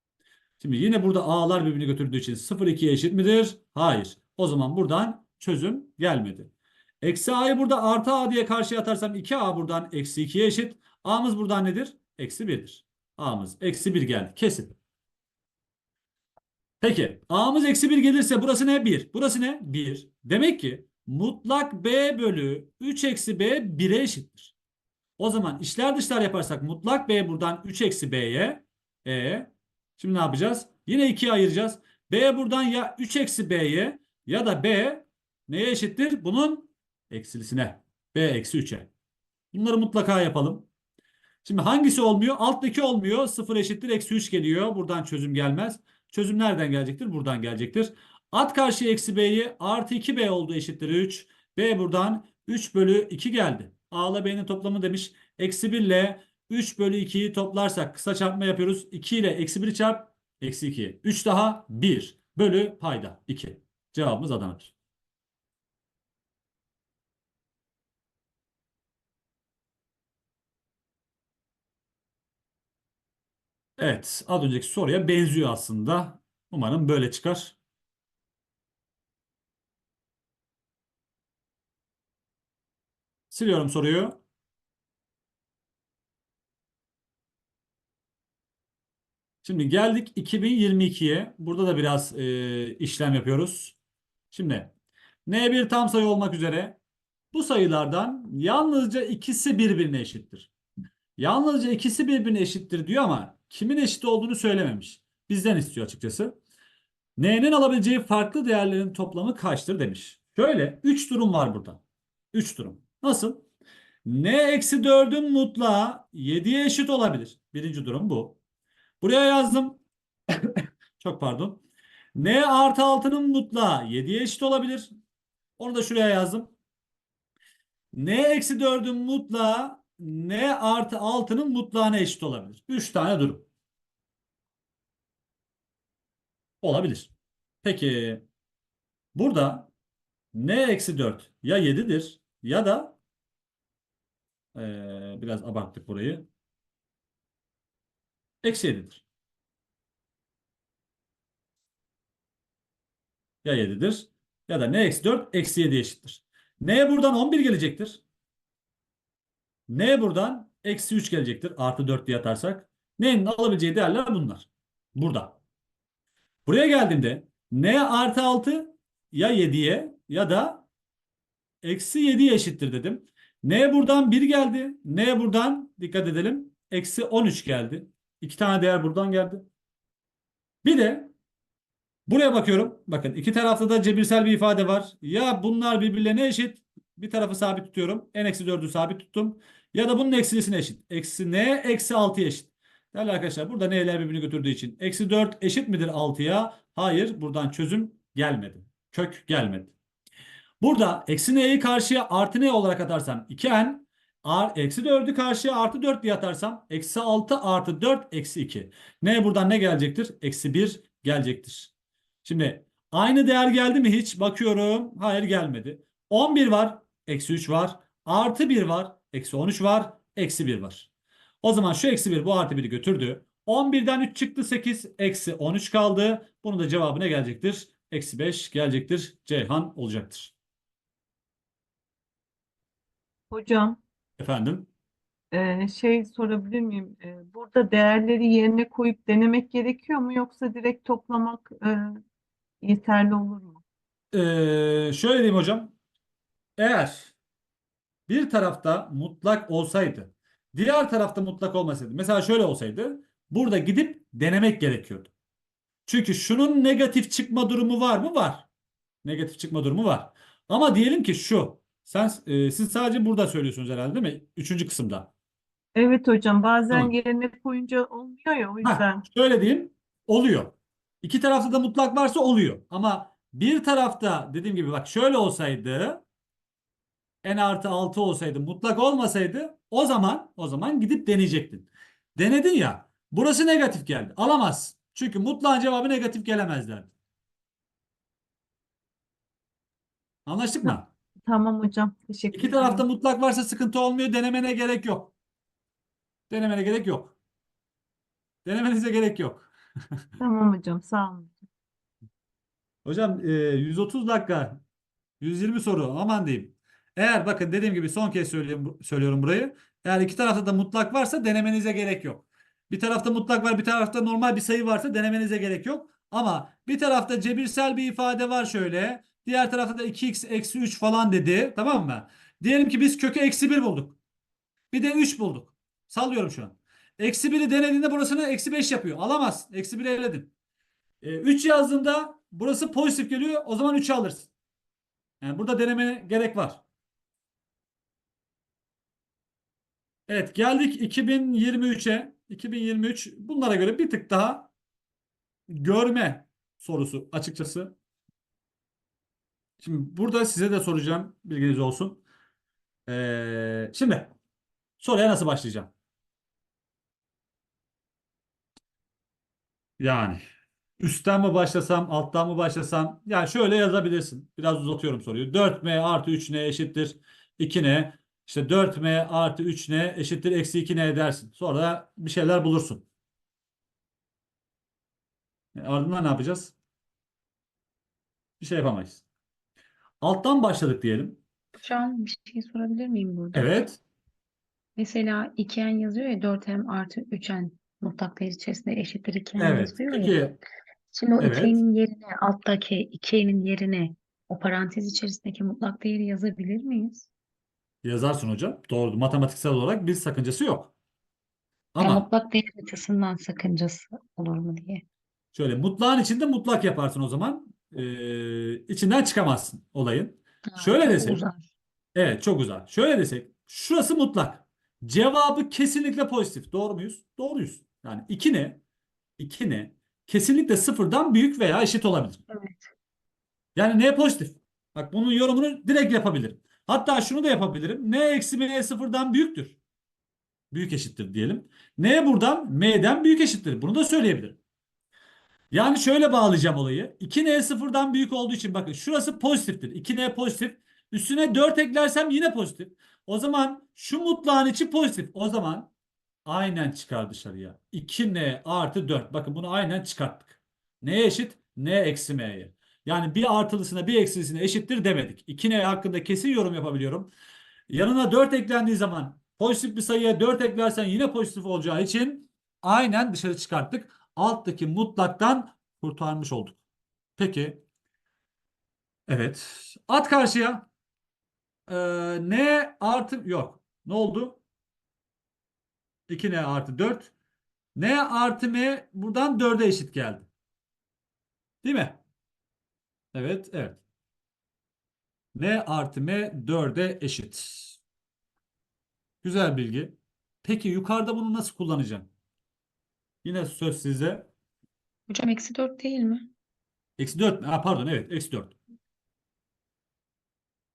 Şimdi yine burada a'lar birbirini götürdüğü için 0 2'ye eşit midir? Hayır. O zaman buradan çözüm gelmedi. Eksi a'yı burada artı a diye karşıya atarsam 2a buradan eksi 2'ye eşit. a'mız buradan nedir? Eksi 1'dir. a'mız eksi 1 geldi. Kesin. Peki a'mız eksi 1 gelirse burası ne? 1. Burası ne? 1. Demek ki mutlak b bölü 3 eksi b 1'e eşittir. O zaman işler dışlar yaparsak mutlak b buradan 3 eksi b'ye. E, şimdi ne yapacağız? Yine 2'ye ayıracağız. b buradan ya 3 eksi b'ye ya da b neye eşittir? Bunun eksilisine. b eksi 3'e. Bunları mutlaka yapalım. Şimdi hangisi olmuyor? Alttaki olmuyor. 0 eşittir eksi 3 geliyor. Buradan çözüm gelmez. Çözüm nereden gelecektir? Buradan gelecektir. At karşıya eksi b'yi artı 2b oldu eşittir 3. b buradan 3 bölü 2 geldi. A ile b'nin toplamı demiş. Eksi 1 ile 3 bölü 2'yi toplarsak kısa çarpma yapıyoruz. 2 ile eksi 1'i çarp. Eksi 2. 3 daha 1 bölü payda 2. Cevabımız Adana'dır. Evet, az önceki soruya benziyor aslında. Umarım böyle çıkar. Siliyorum soruyu. Şimdi geldik 2022'ye. Burada da biraz e, işlem yapıyoruz. Şimdi n1 tam sayı olmak üzere bu sayılardan yalnızca ikisi birbirine eşittir. Yalnızca ikisi birbirine eşittir diyor ama kimin eşit olduğunu söylememiş. Bizden istiyor açıkçası. N'nin alabileceği farklı değerlerin toplamı kaçtır demiş. Şöyle 3 durum var burada. 3 durum. Nasıl? N eksi 4'ün mutlağı 7'ye eşit olabilir. Birinci durum bu. Buraya yazdım. Çok pardon. N artı 6'nın mutlağı 7'ye eşit olabilir. Onu da şuraya yazdım. N eksi 4'ün mutlağı N artı 6'nın mutlağına eşit olabilir. 3 tane durum. Olabilir. Peki burada N eksi 4 ya 7'dir ya da eee, biraz abarttık burayı. Eksi 7'dir. Ya 7'dir ya da N eksi 4 eksi 7 eşittir. N buradan 11 gelecektir. N buradan eksi 3 gelecektir. Artı 4 diye atarsak. N'nin alabileceği değerler bunlar. Burada. Buraya geldiğimde N artı 6 ya 7'ye ya da eksi 7'ye eşittir dedim. N buradan 1 geldi. N buradan dikkat edelim. Eksi 13 geldi. İki tane değer buradan geldi. Bir de buraya bakıyorum. Bakın iki tarafta da cebirsel bir ifade var. Ya bunlar birbirlerine eşit. Bir tarafı sabit tutuyorum. N eksi 4'ü sabit tuttum. Ya da bunun eksilisine eşit. Eksi n eksi 6'ya eşit. Değerli arkadaşlar burada n'ler birbirini götürdüğü için. Eksi 4 eşit midir 6'ya? Hayır. Buradan çözüm gelmedi. Kök gelmedi. Burada eksi n'yi karşıya artı n olarak atarsam 2n. ar- Eksi 4'ü karşıya artı 4 diye atarsam eksi 6 artı 4 eksi 2. N buradan ne gelecektir? Eksi 1 gelecektir. Şimdi aynı değer geldi mi hiç? Bakıyorum. Hayır gelmedi. 11 var. Eksi 3 var. Artı 1 var. Eksi 13 var. Eksi 1 var. O zaman şu eksi 1 bu artı 1'i götürdü. 11'den 3 çıktı 8. Eksi 13 kaldı. Bunun da cevabı ne gelecektir? Eksi 5 gelecektir. Ceyhan olacaktır. Hocam, Efendim? e, şey sorabilir miyim? E, burada değerleri yerine koyup denemek gerekiyor mu yoksa direkt toplamak e, yeterli olur mu? Ee, şöyle diyeyim hocam. Eğer bir tarafta mutlak olsaydı, diğer tarafta mutlak olmasaydı. Mesela şöyle olsaydı, burada gidip denemek gerekiyordu. Çünkü şunun negatif çıkma durumu var mı? Var. Negatif çıkma durumu var. Ama diyelim ki şu. Sen, e, siz sadece burada söylüyorsunuz herhalde değil mi? Üçüncü kısımda. Evet hocam, bazen Tamam. yerine koyunca olmuyor ya o Ha, yüzden. şöyle diyeyim. Oluyor. İki tarafta da mutlak varsa oluyor. Ama bir tarafta dediğim gibi bak şöyle olsaydı n artı 6 olsaydı mutlak olmasaydı o zaman o zaman gidip deneyecektin. Denedin ya. Burası negatif geldi. Alamaz. Çünkü mutlağın cevabı negatif gelemezlerdi. Anlaştık mı? Tamam hocam, teşekkür İki ederim. tarafta mutlak varsa sıkıntı olmuyor. Denemene gerek yok. Denemene gerek yok. Denemenize gerek yok. Tamam hocam, sağ olun. Hocam e, 130 dakika 120 soru aman diyeyim. Eğer bakın dediğim gibi son kez söylüyorum, söylüyorum burayı. Eğer iki tarafta da mutlak varsa denemenize gerek yok. Bir tarafta mutlak var bir tarafta normal bir sayı varsa denemenize gerek yok. Ama bir tarafta cebirsel bir ifade var şöyle. Diğer tarafta da 2x eksi 3 falan dedi. Tamam mı? Diyelim ki biz kökü eksi 1 bulduk. Bir de 3 bulduk. Sallıyorum şu an. Eksi 1'i denediğinde burasını eksi 5 yapıyor. Alamaz. Eksi 1'i eledin. 3 yazdığında burası pozitif geliyor. O zaman 3'ü alırsın. Yani burada denemene gerek var. Evet geldik 2023'e. 2023 bunlara göre bir tık daha görme sorusu açıkçası. Şimdi burada size de soracağım bilginiz olsun. Ee, şimdi soruya nasıl başlayacağım? Yani üstten mi başlasam, alttan mı başlasam? Yani şöyle yazabilirsin. Biraz uzatıyorum soruyu. 4m artı 3n eşittir 2n. İşte 4m artı 3n eşittir eksi 2n dersin. Sonra bir şeyler bulursun. E, ardından ne yapacağız? Bir şey yapamayız. Alttan başladık diyelim. Hocam bir şey sorabilir miyim burada? Evet. Mesela 2n yazıyor ya 4m artı 3n mutlak değer içerisinde eşittir 2n Evet. yazıyor ya. Peki Şimdi o Evet. 2'nin yerine alttaki 2'nin yerine o parantez içerisindeki mutlak değeri yazabilir miyiz? yazarsın hocam. Doğru. Matematiksel olarak bir sakıncası yok. Yani Ama mutlak değer açısından sakıncası olur mu diye. şöyle mutlağın içinde mutlak yaparsın o zaman. Ee, içinden çıkamazsın olayın. Ha, Şöyle desek. uzar. Evet çok uzak. Şöyle desek. Şurası mutlak. Cevabı kesinlikle pozitif. Doğru muyuz? Doğruyuz. Yani 2 ne? 2 ne? Kesinlikle sıfırdan büyük veya eşit olabilir. Evet. Yani ne pozitif? Bak bunun yorumunu direkt yapabilirim. Hatta şunu da yapabilirim. N eksi M sıfırdan büyüktür. Büyük eşittir diyelim. N buradan M'den büyük eşittir. Bunu da söyleyebilirim. Yani şöyle bağlayacağım olayı. 2N sıfırdan büyük olduğu için bakın şurası pozitiftir. 2N pozitif. Üstüne 4 eklersem yine pozitif. O zaman şu mutlağın içi pozitif. O zaman aynen çıkar dışarıya. 2N artı 4. Bakın bunu aynen çıkarttık. Neye eşit? N eksi M'ye. Yani bir artılısına bir eksilisine eşittir demedik. 2N hakkında kesin yorum yapabiliyorum. Yanına 4 eklendiği zaman pozitif bir sayıya 4 eklersen yine pozitif olacağı için aynen dışarı çıkarttık. Alttaki mutlaktan kurtarmış olduk. Peki. Evet. At karşıya. Ee, N artı yok. Ne oldu? 2N artı 4. N artı M buradan 4'e eşit geldi. Değil mi? Evet, evet. N artı M 4'e eşit. Güzel bilgi. Peki yukarıda bunu nasıl kullanacağım? Yine söz size. Hocam eksi 4 değil mi? Eksi 4 mi? Ha, pardon evet eksi 4.